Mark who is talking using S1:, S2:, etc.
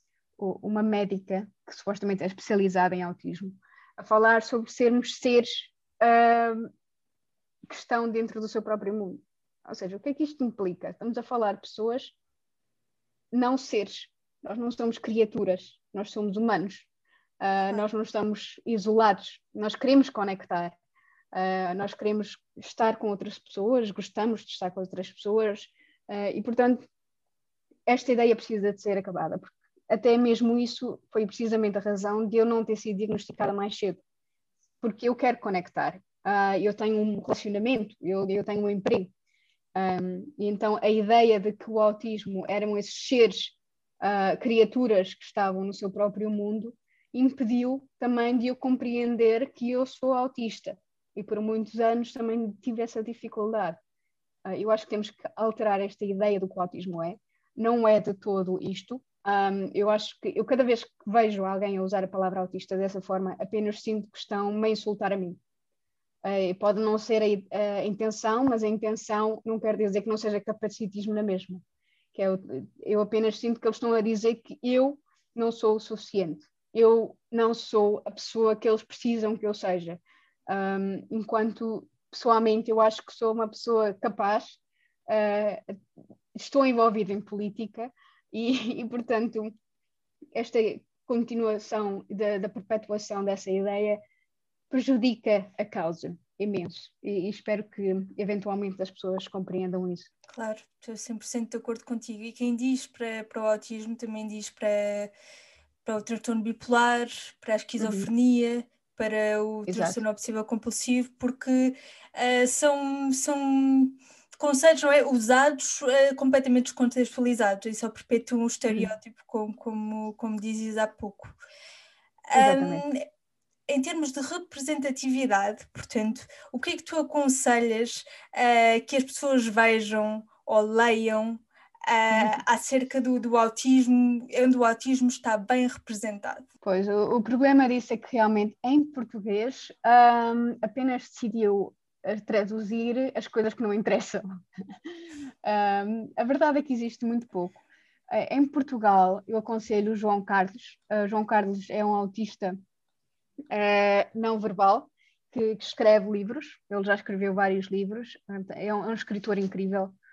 S1: uma médica que supostamente é especializada em autismo a falar sobre sermos seres uh, que estão dentro do seu próprio mundo. Ou seja, o que é que isto implica? Estamos a falar de pessoas não seres, nós não somos criaturas, nós somos humanos. Uh, nós não estamos isolados, nós queremos conectar, uh, nós queremos estar com outras pessoas, gostamos de estar com outras pessoas. Uh, e, portanto, esta ideia precisa de ser acabada, porque até mesmo isso foi precisamente a razão de eu não ter sido diagnosticada mais cedo, porque eu quero conectar, eu tenho um relacionamento, eu, eu tenho um emprego, um, e então a ideia de que o autismo eram esses seres uh, criaturas que estavam no seu próprio mundo, impediu também de eu compreender que eu sou autista. E por muitos anos também tive essa dificuldade. Uh, eu acho que temos que alterar esta ideia do que o autismo é. Não é de todo isto. Um, eu acho que eu cada vez que vejo alguém a usar a palavra autista dessa forma, apenas sinto que estão a insultar a mim. Uh, pode não ser a, a, intenção, mas a intenção não quer dizer que não seja capacitismo na mesma que é, eu apenas sinto que eles estão a dizer que eu não sou o suficiente, eu não sou a pessoa que eles precisam que eu seja. Um, enquanto pessoalmente eu acho que sou uma pessoa capaz, uh, estou envolvida em política e, e portanto, esta continuação da, da perpetuação dessa ideia prejudica a causa imenso e, e, espero que eventualmente as pessoas compreendam isso.
S2: Claro, estou 100% de acordo contigo. E quem diz para, para o autismo também diz para, para o transtorno bipolar, para a esquizofrenia, uhum. para o Exato. transtorno obsessivo compulsivo, porque uh, são, são conceitos não é, usados uh, completamente descontextualizados e só perpetuam o estereótipo, uhum. como, como, como dizes há pouco. Exatamente. Um, em termos de representatividade, portanto, o que é que tu aconselhas uh, que as pessoas vejam ou leiam uh, acerca do, do, autismo, onde o autismo está bem representado?
S1: Pois, o, o problema disso é que realmente em português um, apenas decidiu eh, traduzir as coisas que não interessam. um, a verdade é que existe muito pouco. Em Portugal, eu aconselho o João Carlos. Uh, João Carlos é um autista uh, não verbal, que, que, escreve livros, ele já escreveu vários livros, é um, é um escritor incrível,